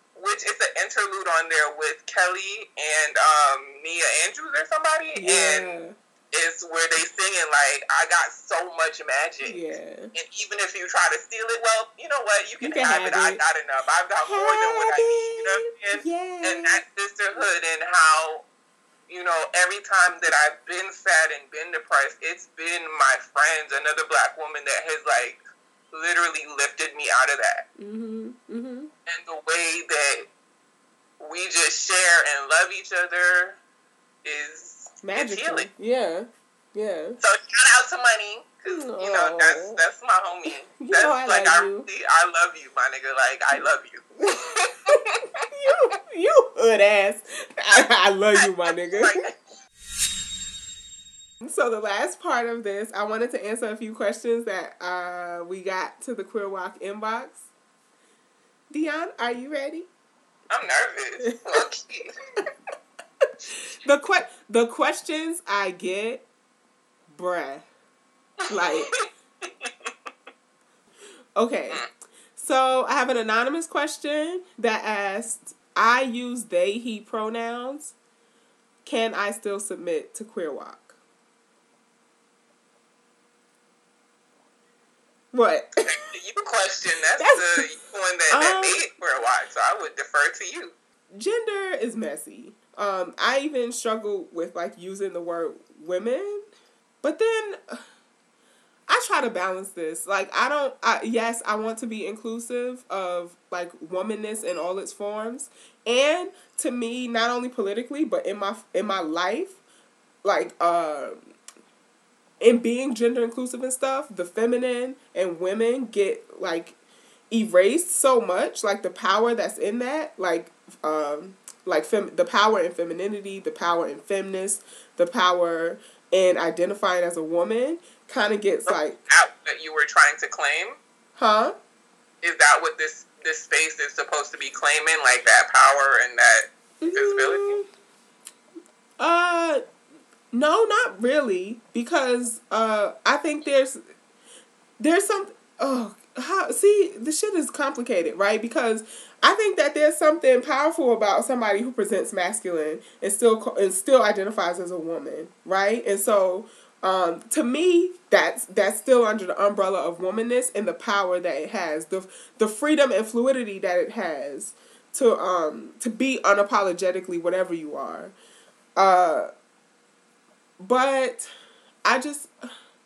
which is an interlude on there with Kelly and um Nia Andrews or somebody and yeah. it's where they singing like I got so much magic Yeah. and even if you try to steal it well you know what you can, You can have, have it. I it. got enough I've got more than what I need you know what I'm saying Yeah. and that sisterhood and how you know every time that I've been sad and been depressed, it's been my friends, another black woman that has like literally lifted me out of that. Mhm. Mhm. And the way that we just share and love each other is Magical. Yeah. Yeah. So shout out to Money. 'cause, you know that's that's my homie. You That's know I like I you. really I love you, my nigga. Like I love you. you you hood ass. I, I love you, my nigga. So the last part of this, I wanted to answer a few questions that uh, we got to the Queer Walk inbox. Dion, are you ready? I'm nervous. The que- the questions I get, bruh. Like, okay. So I have an anonymous question that asked, I use they, he pronouns. Can I still submit to Queer Walk? What? you question. That's, That's- the one that, that Um, made a while, so I would defer to you. Gender is messy. Um, I even struggle with like using the word women, but then I try to balance this. Like I don't. I, yes, I want to be inclusive of like womanness in all its forms, and to me, not only politically but in my in my life, like uh, in being gender inclusive and stuff, the feminine and women get like erased so much like the power that's in that like um like fem- the power in femininity the power in feminist the power in identifying as a woman kind of gets like Out that you were trying to claim huh is that what this this space is supposed to be claiming, like that power and that visibility? Mm, uh, no, not really, because uh, I think there's there's some. Oh, how see the shit is complicated, right? Because I think that there's something powerful about somebody who presents masculine and still and still identifies as a woman, right? And so, um, to me, that's that's still under the umbrella of womanness and the power that it has, the the freedom and fluidity that it has to um to be unapologetically whatever you are. Uh, but I just